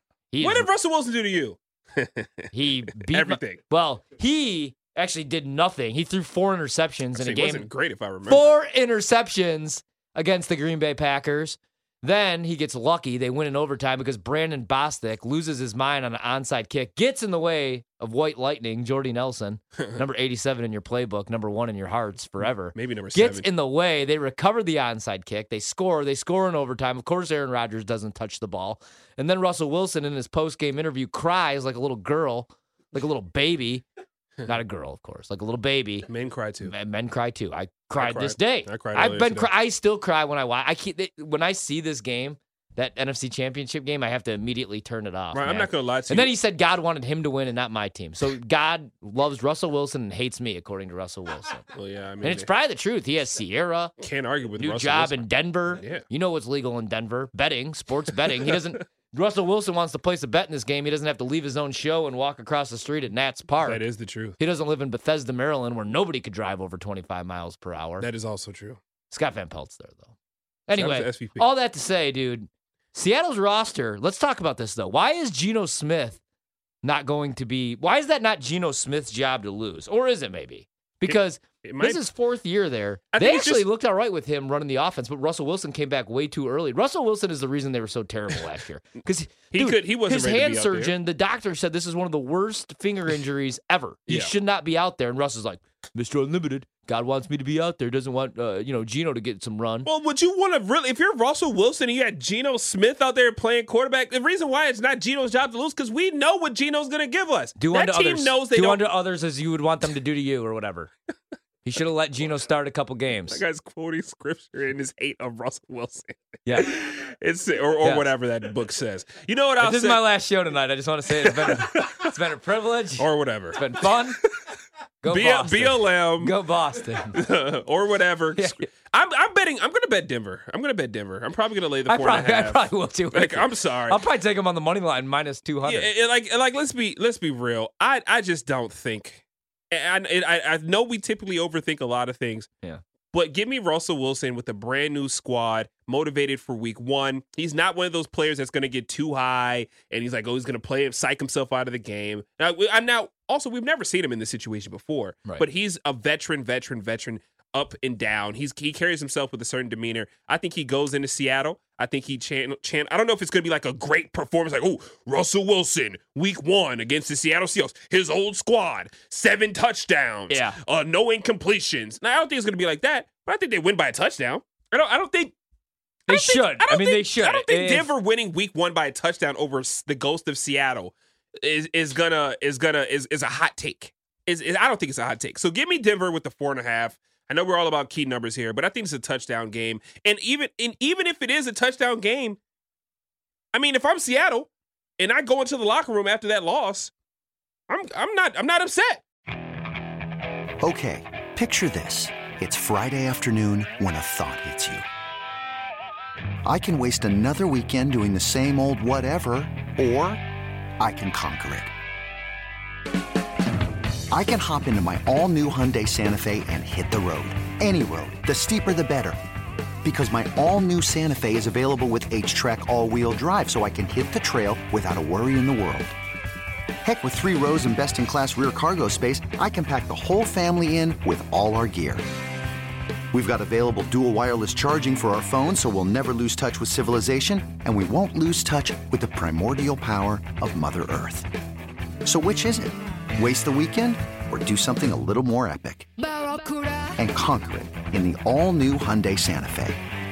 He, is- what did Russell Wilson do to you? he beat my- Everything. well, he actually did nothing. He threw four interceptions Actually, in it a wasn't game. great if I remember. Four interceptions against the Green Bay Packers. Then he gets lucky. They win in overtime because Brandon Bostic loses his mind on an onside kick, gets in the way of White Lightning, Jordy Nelson, number 87 in your playbook, number one in your hearts forever. Maybe number gets seven. in the way. They recover the onside kick. They score. They score in overtime. Of course, Aaron Rodgers doesn't touch the ball. And then Russell Wilson, in his post game interview, cries like a little girl, like a little baby. Not a girl, of course, like a little baby. Men cry too. And men cry too. I cried. cried this day. I cried I've earlier been. today. Cry- I still cry when I watch. I keep when I see this game, that NFC Championship game. I have to immediately turn it off. Right, I'm man. not gonna lie to you. And then he said God wanted him to win and not my team. So God loves Russell Wilson and hates me, according to Russell Wilson. well, yeah, I mean, And it's they probably the truth. He has Sierra, can't argue with new Russell job Wilson. in Denver. Yeah. You know what's legal in Denver? Betting, sports betting. He doesn't. Russell Wilson wants to place a bet in this game. He doesn't have to leave his own show and walk across the street at Nats Park. That is the truth. He doesn't live in Bethesda, Maryland, where nobody could drive over 25 miles per hour. That is also true. Scott Van Pelt's there though. Shout out Anyway, to SVP. all that to say, dude, Seattle's roster. Let's talk about this though. Why is Geno Smith not going to be? Why is that not Geno Smith's job to lose, or is it maybe? Because It this is fourth year there. I they think it's actually just- looked all right with him running the offense, but Russell Wilson came back way too early. Russell Wilson is the reason they were so terrible last year because He could- he wasn't his ready to hand be out there. surgeon. The doctor said this is one of the worst finger injuries ever. You Yeah. should not be out there. And Russell's like, Mister Unlimited, God wants me to be out there. Doesn't want uh, you know Gino to get some run. Well, would you want to really? If you're Russell Wilson and you had Geno Smith out there playing quarterback, the reason why it's not Geno's job to lose because we know what Geno's going to give us. do that unto team others. knows they do don't. unto others as you would want them to do to you or whatever. he should have let Gino start a couple games. that guy's quoting scripture in his hate of Russell Wilson. Yeah. It's or, or Yes. whatever that book says. You know what I'll This say? is my last show tonight. I just want to say it's been a, it's been a privilege. or whatever. It's been fun. Go B- Boston. BLM Go Boston. or whatever. Yeah. I'm, I'm betting. I'm going to bet Denver. I'm going to bet Denver. I'm probably going to lay the I four and a probably, I half. probably will too. Like, I'm sorry. I'll probably take him on the money line minus two Yeah, hundred. and- and like and like let's be let's be real. I I just don't think. And and I, I know we typically overthink a lot of things. Yeah. But give me Russell Wilson with a brand new squad, motivated for week one. He's not one of those players that's going to get too high, and he's like, oh, he's going to play him, psych himself out of the game. Now, we- I'm now also we've never seen him in this situation before, Right. but he's a veteran, veteran, veteran up and down. He's he carries himself with a certain demeanor. I think he goes into Seattle. I think he chan, chan I don't know if it's going to be like a great performance, like oh Russell Wilson, week one against the Seattle Seahawks, his old squad, seven touchdowns, Yeah. uh, no incompletions. Now I don't think it's going to be like that, but I think they win by a touchdown. I don't. I don't think I They don't think- should. I, I, don't mean, think, they should. Eh, I don't think If- Denver winning Week One by a touchdown over s- the ghost of Seattle is is gonna is gonna is is a hot take. Is, is I don't think it's a hot take. So give me Denver with the four and a half. I know we're all about key numbers here, but I think it's a touchdown game. And even and even if it is a touchdown game, I mean, if I'm Seattle and I go into the locker room after that loss, I'm I'm not I'm not upset. Okay, picture this. It's Friday afternoon when a thought hits you. I can waste another weekend doing the same old whatever, or I can conquer it. I can hop into my all new Hyundai Santa Fe and hit the road. Any road. The steeper, the better. Because my all new Santa Fe is available with H Track all wheel drive, so I can hit the trail without a worry in the world. Heck, with three rows and best in class rear cargo space, I can pack the whole family in with all our gear. We've got available dual wireless charging for our phones, so we'll never lose touch with civilization, and we won't lose touch with the primordial power of Mother Earth. So, which is it? Waste the weekend or do something a little more epic? And conquer it in the all new Hyundai Santa Fe.